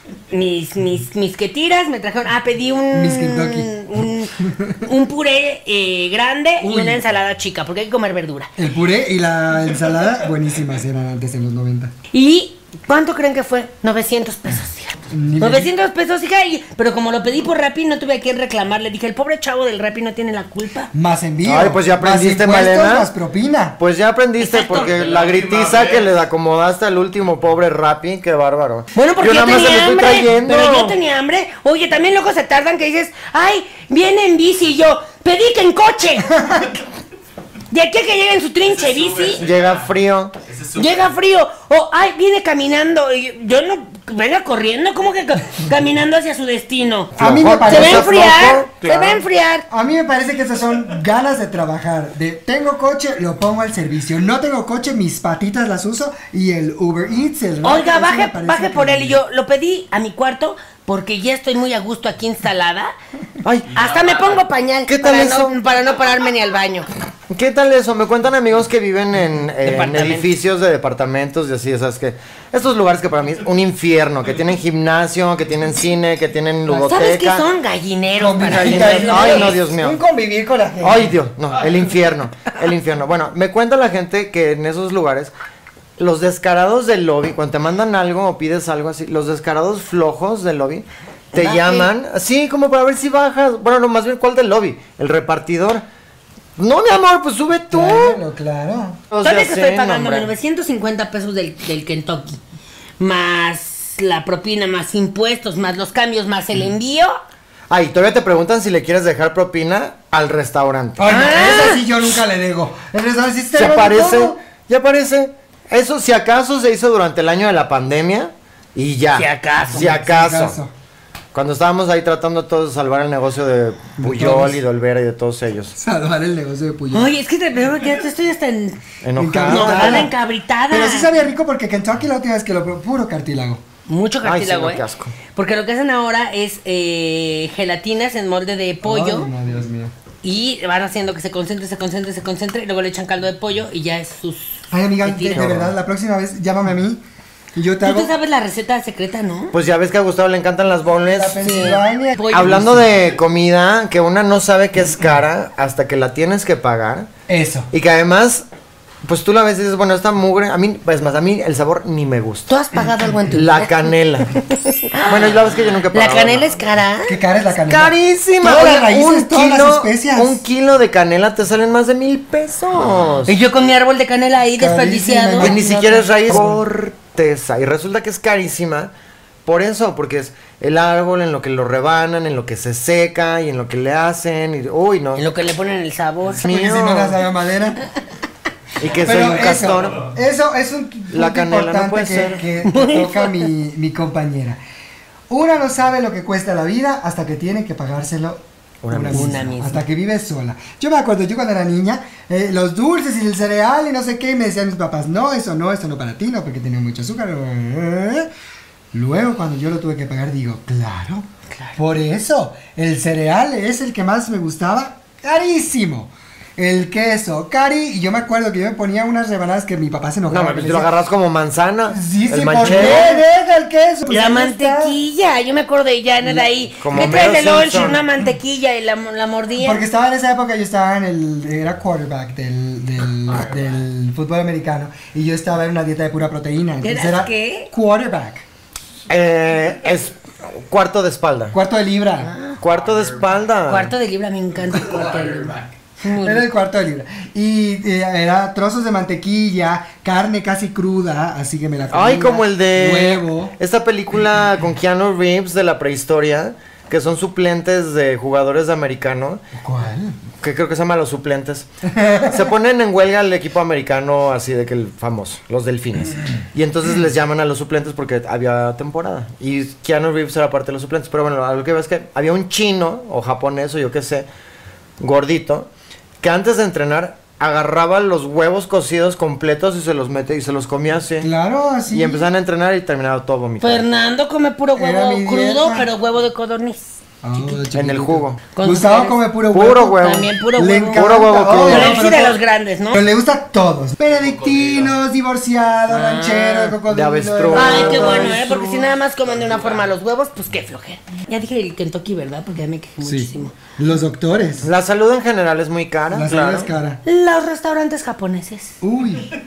Mis, mis, mis que tiras, me trajeron. Ah, pedí un. Mis Kentucky. Un, un puré eh, grande y Uy. una ensalada chica, porque hay que comer verdura. El puré y la ensalada, buenísimas eran antes en los 90. ¿Y cuánto creen que fue? 900 pesos, hija. Ni me- 900 pesos, hija. y- pero como lo pedí por Rappi, no tuve a quién reclamar. Le dije, el pobre chavo del Rappi no tiene la culpa. Más envío. Ay, pues ya aprendiste, más impuestos, Malena. Más propina. Pues ya aprendiste, Exacto. porque De la la última gritiza vez. que le acomodaste al último pobre Rappi, qué bárbaro. Bueno, porque yo, nada más se tenía lo estoy hambre. trayendo. Pero yo tenía hambre. Oye, también luego se tardan que dices, ay, viene en bici. Y yo, pedí que en coche. De aquí a que llegue en su trinche bici, Llega frío. Ese es su- llega frío. O, ay, viene caminando. Y yo no, venga corriendo, como que ca- caminando hacia su destino. A mí me Flojo, Se parece. va a está enfriar, flojo, se va a claro. enfriar. A mí me parece que esas son ganas de trabajar. De tengo coche, lo pongo al servicio. No tengo coche, mis patitas las uso y el Uber Eats, el Rappi, Oiga, eso me baje, parece baje que- por él y yo lo pedí a mi cuarto porque ya estoy muy a gusto aquí instalada. Ay, Hasta me pongo pañal ¿Qué tal para, No, eso? para no pararme ni al baño. ¿Qué tal eso? Me cuentan amigos que viven en, eh, en Departamentos. edificios de departamentos y así, esas que estos lugares que para mí es un infierno, que tienen gimnasio, que tienen cine, que tienen ludoteca. ¿Sabes qué son? Gallineros. Con para mi mí. gallina. Ay, Ay, no, Dios mío. Un convivir con la gente. Ay, Dios, no, el infierno, el infierno. Bueno, me cuenta la gente que en esos lugares, los descarados del lobby, cuando te mandan algo o pides algo así, los descarados flojos del lobby, te Baje. llaman, sí, como para ver si bajas. Bueno, no, más bien, ¿cuál del lobby? El repartidor. No, mi amor, pues sube tú. Claro, claro. O sea, Todavía que sí, estoy no, pagando hombre. 950 pesos del, del Kentucky, más la propina, más impuestos, más los cambios, más el envío. Ay, todavía te preguntan si le quieres dejar propina al restaurante. Ay, no, Ah. esa sí yo nunca le digo. Esa sí Se tenemos aparece, todo. ya aparece. Eso si acaso se hizo durante el año de la pandemia y ya. Si acaso. Si Si acaso. acaso. Cuando estábamos ahí tratando todos de salvar el negocio de Puyol todos. y de Olvera y de todos ellos. Salvar el negocio de Mm. Puyol. Oye, es que te veo que ya te estoy hasta en... Enojados. No, Encabritada. nada, encabritada. Pero sí sabía rico porque Kentucky la última vez que lo probó, puro cartílago. Mucho Ay, sí, cartílago, no, ¿eh? qué asco. Porque lo que hacen ahora es eh, gelatinas en molde de pollo Ay, no, Dios mío. y van haciendo que se concentre, se concentre, se concentre. Y luego le echan caldo de pollo y ya es sus. Ay, amiga, de, Qué de horror. verdad, la próxima vez llámame a mí y yo Tú te hago te sabes la receta secreta, ¿no? Pues ya ves que a Gustavo le encantan las bonles. la Pensilvania. Pollo. Hablando de comida, que una no sabe que es cara hasta que la tienes que pagar. Eso. Y que además, pues tú la ves y dices, bueno, esta mugre, a mí, pues más, a mí el sabor ni me gusta. ¿Tú has pagado algo en tu La canela. bueno, y la ves que yo nunca he La pagado, canela ¿no? es cara. ¿Qué cara es la canela? Carísima. Todas Oye, las raíces, un todas las kilo, especias. Un kilo de canela te salen más de mil pesos. Y yo con mi árbol de canela ahí Pues, Carísima, desperdiciado. Y ni imagínate. siquiera es raíz corteza. Y resulta que es carísima. Por eso, porque es el árbol en lo que lo rebanan, en lo que se seca y en lo que le hacen. Y, uy, no. En lo que le ponen el sabor. Porque si mío. no la sabe a madera. Y que soy Pero un castor. eso, eso es un punto La canela no importante puede que, ser. que- que toca mi, mi compañera. Una no sabe lo que cuesta la vida hasta que tiene que pagárselo Una misma. Una misma. Hasta que vive sola. Yo me acuerdo, yo cuando era niña, eh, los dulces y el cereal y no sé qué, y me decían mis papás, no, eso no, eso no para ti, no, porque tiene mucho azúcar. Luego, cuando yo lo tuve que pagar, digo, claro, Por eso, el cereal es el que más me gustaba, carísimo. El queso, cari, y yo me acuerdo que yo me ponía unas rebanadas que mi papá se No, enojaba. pero que si le lo decía, agarras como manzana. Sí, sí, el ¿por qué? manchego. Deja el queso. pues La ahí está". mantequilla, yo me acuerdo de ya era ahí. como ¿Qué traes Homero el lunch? Simpson. Una mantequilla y la, la mordía. Porque estaba en esa época, yo estaba en el. Era quarterback del, del, del fútbol americano. Y yo estaba en una dieta de pura proteína. Entonces ¿Eras era qué? quarterback. Eh, es cuarto de espalda. Cuarto de libra. Cuarto de espalda. Cuarto de libra, me encanta el cuarto de libra. Muy Era el cuarto de libra. Y eh, era trozos de mantequilla, carne casi cruda. Así que me la comía. Ay, como el de Huevo. esta película con Keanu Reeves de la prehistoria, que son suplentes de jugadores de americano, ¿Cuál? que creo que se llama Los Suplentes. Se ponen en huelga el equipo americano, así de que el famoso, los delfines. Y entonces les llaman a los suplentes porque había temporada. Y Keanu Reeves era parte de los suplentes. Pero bueno, algo que ves que había un chino o japonés o yo qué sé, gordito, que antes de entrenar agarraba los huevos cocidos completos y se los mete y se los comía así. Claro, así. Y empezaron a entrenar y terminaron todo Pues vomitado. Fernando come puro Era mi huevo dieta. crudo, pero huevo de codorniz. Ah, en el jugo. Con Gustavo sus come puro huevo. Puro huevo. También puro Le huevo. encanta. Puro huevo crudo. Ay, Pero Pero él no, sí de todo- los grandes, ¿no? Pero le gusta a todos. Benedictinos, divorciados, rancheros, cocodrilos. Ah, de avestruz. Ay, qué bueno, ¿eh? avestruz. Porque si nada más comen de una forma los huevos, pues qué flojera. Ya dije el Kentucky, ¿verdad? Porque ya me quejé muchísimo. Sí. Los doctores. La salud en general es muy cara. La Ah, claro. salud es cara. Los restaurantes japoneses. Uy,